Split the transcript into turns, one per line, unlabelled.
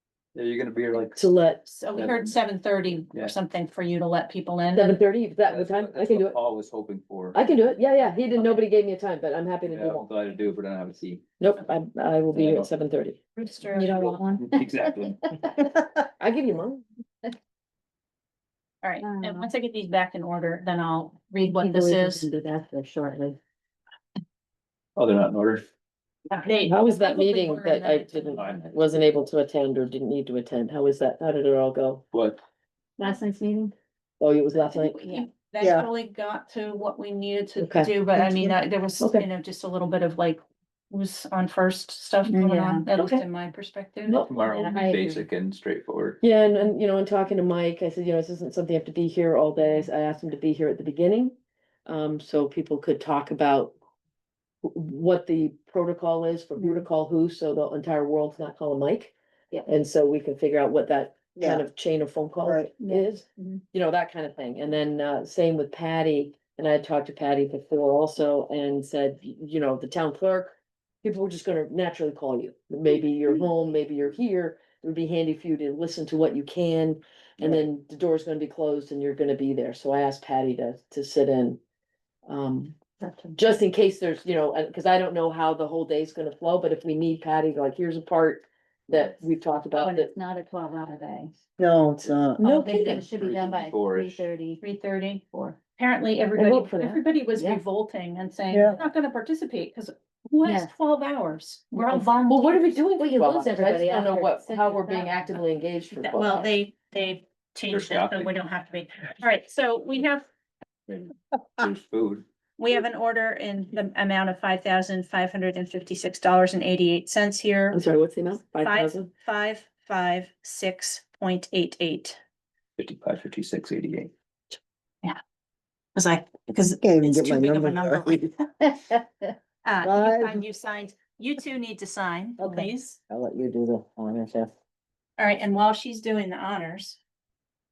Yeah, you're gonna be here like,
to let
So we heard seven thirty
Yeah.
or something for you to let people in.
seven thirty, if that was
that's
time,
what
I
that's
can do
what
it.
Paul was hoping for.
I can do it. Yeah, yeah. He didn't, nobody gave me a time, but I'm happy to
Yeah,
do
I'm
it.
glad to do it, but I don't have a seat.
Nope, I, I will be here at seven thirty.
Rooster.
You don't want one?
Exactly.
I give you mine.
All right,
Uh,
and once I get these back in order, then I'll read what
Either
this
way, we
is.
can Do that for shortly.
Oh, they're not in order.
They-
How was
they
that
probably
meeting
were,
that
and
I
then-
didn't, wasn't able to attend or didn't need to attend? How was that? How did it all go?
What?
Last night's meeting?
Oh, it was last night?
Yeah, That
Yeah.
really got to what we needed
Okay.
to do, but I mean, I- there was,
Okay.
you know, just a little bit of like, who's on first stuff going
Yeah.
on, at least
Mm, Okay.
in my perspective.
Nope.
Tomorrow, will
Yeah,
be
I agree.
basic and straightforward.
Yeah, and, and, you know, and talking to Mike, I said, you know, this isn't something you have to be here all day. I asked him to be here at the beginning. Um, so people could talk about wh- what the protocol is for who to call who, so the entire world's not calling Mike.
Yeah.
And so we can figure out what that kind
Yeah,
of chain of phone call
Right.
Yeah.
is,
Mhm.
you know, that kind of thing. And then, uh, same with Patty, and I had talked to Patty before also and said, y- you know, the town clerk, people were just gonna naturally call you. Maybe you're home, maybe you're here, it would be handy for you to listen to what you can. And then the door's gonna be closed and you're gonna be there. So I asked Patty to, to sit in. Um, just in case there's, you know, uh, cause I don't know how the whole day's gonna flow, but if we need Patty, like, here's a part that we've talked
Oh,
about
and
that.
it's not a twelve hour day.
no, it's not.
No
Oh, they said
kidding.
It should be done by three
3:34 -ish.
thirty,
Three thirty,
four.
apparently
vote
everybody,
for that.
everybody was
Yeah.
revolting and saying,
Yeah.
we're not gonna participate, cause what is
Yes.
twelve hours? We're all
Yes.
volunteers.
Well, what are we doing?
Well,
for
you
12 hours?
lose
I just
everybody
don't know
after
what,
six
how
and
we're being
seven.
actively engaged for.
That-
12
Well,
hours.
they, they've changed it, so
shopping.
we don't have to be, all right, so we have,
There's food.
we have an order in the amount of five thousand five hundred and fifty-six dollars and eighty-eight cents here.
I'm sorry, what's the amount? Five thousand?
Five, five, six point eight eight.
Fifty-five, fifty-six, eighty-eight.
Was I, because
Can't even
it's
get my
too big of a
number
number.
right.
Uh,
Five.
you sign, you signed, you two need to sign,
Okay.
please.
I'll let you do the honors, yeah.
All right, and while she's doing the honors.